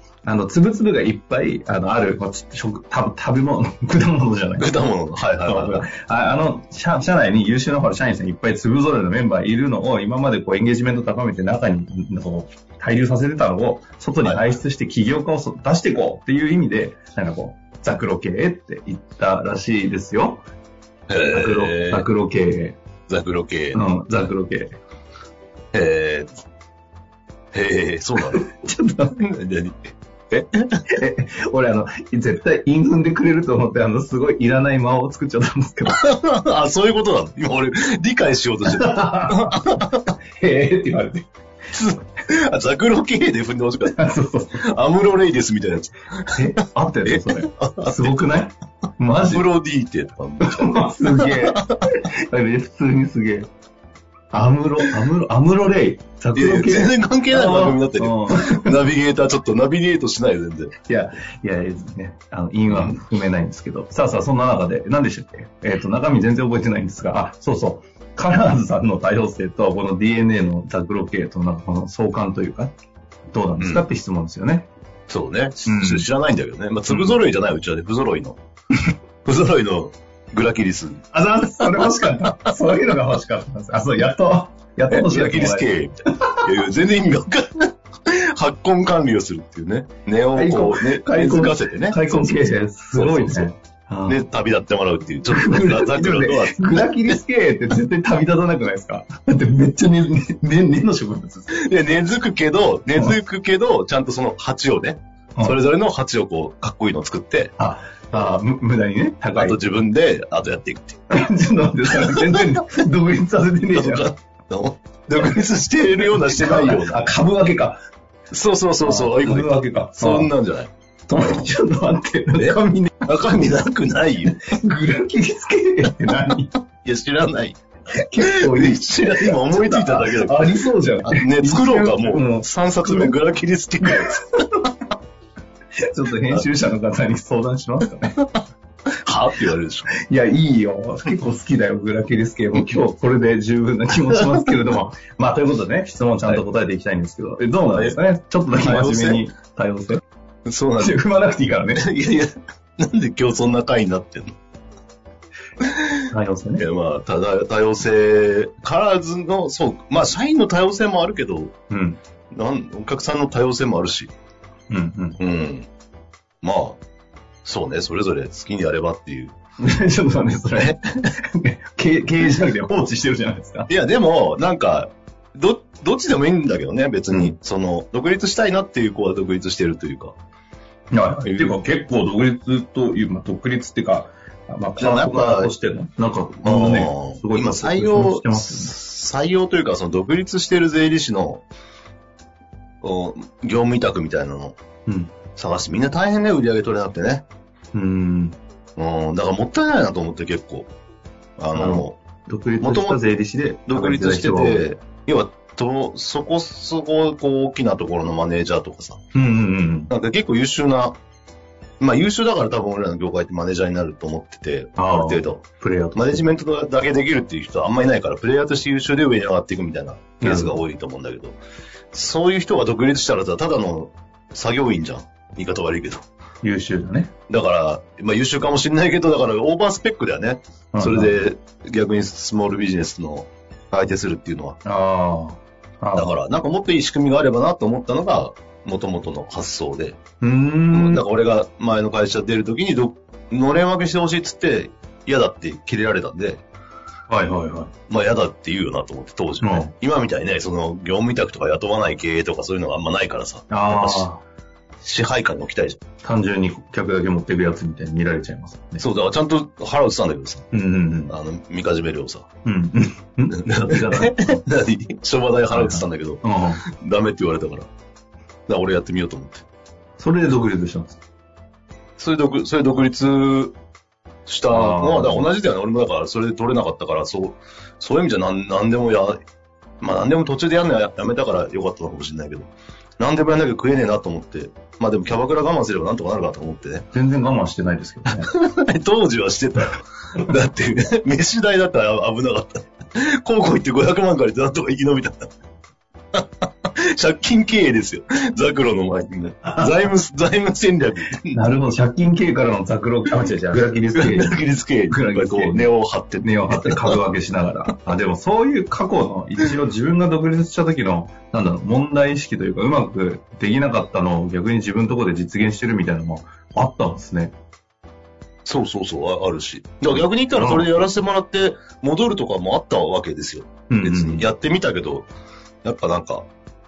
あの、つぶつぶがいっぱい、あの、ある、こう食、食食べ物、 果物じゃない。果物の。はいはいはいはい。ああの社、社内に優秀なほら社員さんいっぱい粒ぞれのメンバーいるのを、今までこうエンゲージメント高めて中にこう滞留させてたのを、外に排出して起業家をそ出していこうっていう意味で、なんかこう、ザクロ系って言ったらしいですよ。ザクロ、へザークロ系。ザクロ系う。ん、ザクロ系。へえ。へえ、そうなの。 ちょっと待って、何 俺あの、絶対陰踏んでくれると思って、あの、すごいいらない間を作っちゃったんですけど、あ、そういうことなの今俺、理解しようとして た。へーって言われて。あザクロ系で踏んでほしかっあそうそう。た。アムロレイデスみたいなやつ。え、あったよね、それ。すごくないマアジムロディーテとか。すげ え。あれ普通にすげえ。アムロ、アムロ、アムロレイ。ザクいやいロや系。全然関係ない番組だったよ。うんナビゲーターちょっとナビゲートしないよ、全然。いや、いや、ね、あの、因は含めないんですけど。さあさあ、そんな中で、何でしたっけえっ、と、中身全然覚えてないんですが、あ、そうそう。カラーズさんの多様性と、この DNA のザクロ系と、なんかこの相関というか、どうなんですか、うんって質問ですよね。そうね。うん知らないんだけどね。まあ、粒揃いじゃないうちはね、不揃いの。不揃いのグラキリス。あ、そうそれ欲しかった。そういうのが欲しかったんです。あ、そう、やっと、やっとえ欲しグかったラキリス系みたいな。いやいや全然意味がわかんない。発根管理をするっていうね。根をこう、ね、根付かせてね。開墾経営、すごいね。そうそうああで、旅立ってもらうっていう。ちょっと、ザクロと は。グラキリス経営って絶対旅立たなくないですかだってめっちゃ根、根、根根の植物です。で、根付くけど、根付くけど、ちゃんとその鉢をねうん、それぞれの鉢をこう、かっこいいのを作って、あ、あ無無駄にね、あ高い。とちょっ自分で、あとやっていくっていう。と待って、それ全然独立させてねえじゃん。独立してるような、してないようあ、な。株分けか。そうそうそうそう、ああいうこと株分けか。そんなんじゃない。あ。ちょっと待 って、中身ね、中身なくないよ。グラキリス経営って何いや、知らない。結構いい。 知らない。今思いついただけだかありそうじゃん。ら。ね、作ろうか、うんもう。3冊目、グラキリスティ ックやつ。ちょっと編集者の方に相談しますかね。はって言われるでしょ。いや、いいよ。結構好きだよ、グラキリス 系も。今日これで十分な気もしますけれども。まあ、ということでね、質問ちゃんと答えていきたいんですけど、えどうなんですかねちょっとだけ真面目に対応 して。そうなんだよ。踏まなくていいからね。 いやいや、なんで今日そんな回になってんの対応していね。や、まあ、ただ、多様性、カラーズの、そう、まあ、社員の多様性もあるけど、 うん。なんお客さんの多様性もあるし、うん、うん。まあ、そうね、それぞれ好きにやればっていう。うん。 ちょっと待って、それ。 経経営じゃなくて放置してるじゃないですか。いや、でも、なんか、ど、どっちでもいいんだけどね、別に。うその、独立したいなっていう子は独立してるというか。いや、っていうか結構独立という、まあ、独立っていうか、まあ、パじゃあーなトんナかーとしての、なんか、あのね、すごい今、採独立用、してますよね採用というか、その、独立してる税理士の、こう業務委託みたいなのうん。探して、みんな大変ね、売り上げ取れなくてね。うん。うん、だからもったいないなと思って結構。ああのの、独立した税理士で、独立して働いる人が多いて、要は、と、そこそこ、こう、大きなところのマネージャーとかさ、うんうんうん。なんか結構優秀な、まあ優秀だから多分俺らの業界ってマネージャーになると思ってて、ある程度。プレイヤーとマネジメントだけできるっていう人はあんまりいないから、プレイヤーとして優秀で上に上がっていくみたいなケースが多いと思うんだけど、そういう人が独立したらさ、ただの作業員じゃん。言い方悪いけど。優秀だね。だから、まあ優秀かもしれないけど、だからオーバースペックだよね。それで逆にスモールビジネスの相手するっていうのは。ああ。ああ。だから、なんかもっといい仕組みがあればなと思ったのが、もともとの発想で。うーなんん。か俺が前の会社出るときにど、のれん分けしてほしいっつって、嫌だって切れられたんで、はいはいはい。まあ嫌だって言うよなと思って当時はね、今みたいにね、その業務委託とか雇わない経営とかそういうのがあんまないからさ、あやっあ、ぱし支配下に置きたいじゃ単純に客だけ持っていくやつみたいに見られちゃいますもんん。ね。そう、だからちゃんと払ってたんだけどさ、うんうんうん。あの、みかじめ料 さ、うんうん。 うん。何商売代払ってたんだけど、うんダメって言われたから、だから俺やってみようと思って。それで独立したんです。それ独、それ独立したのあーは、だから同じだよね。俺もだから、それで取れなかったから、そう、そういう意味じゃなん、なんでもや、まあなんでも途中でやんのややめたからよかったのかもしれないけど、なんでもやんなきゃ食えねえなと思って、まあでもキャバクラ我慢すればなんとかなるかと思ってね。 全然我慢してないですけどね。当時はして たよ。だって、飯代だったら危なかった。高校行って500万借りてなんとか生き延びた んだ。借金経営ですよ。ザクロの前 にね。財務、財務戦略。 なるほど。借金経営からのザクロ、あ、違う違う。グラキリス経営に独立経営。グラキリス経営こう、根を張ってね。根を張って株分けしながら。あ、でもそういう過去の、一度自分が独立した時の、なんだろう、問題意識というか、うまくできなかったのを逆に自分のところで実現してるみたいなのもあったんですね。そうそうそう、ああるし。だから逆に言ったらそれやらせてもらって戻るとかもあったわけですよ。うん、別うんに。やってみたけど、やっぱなんか、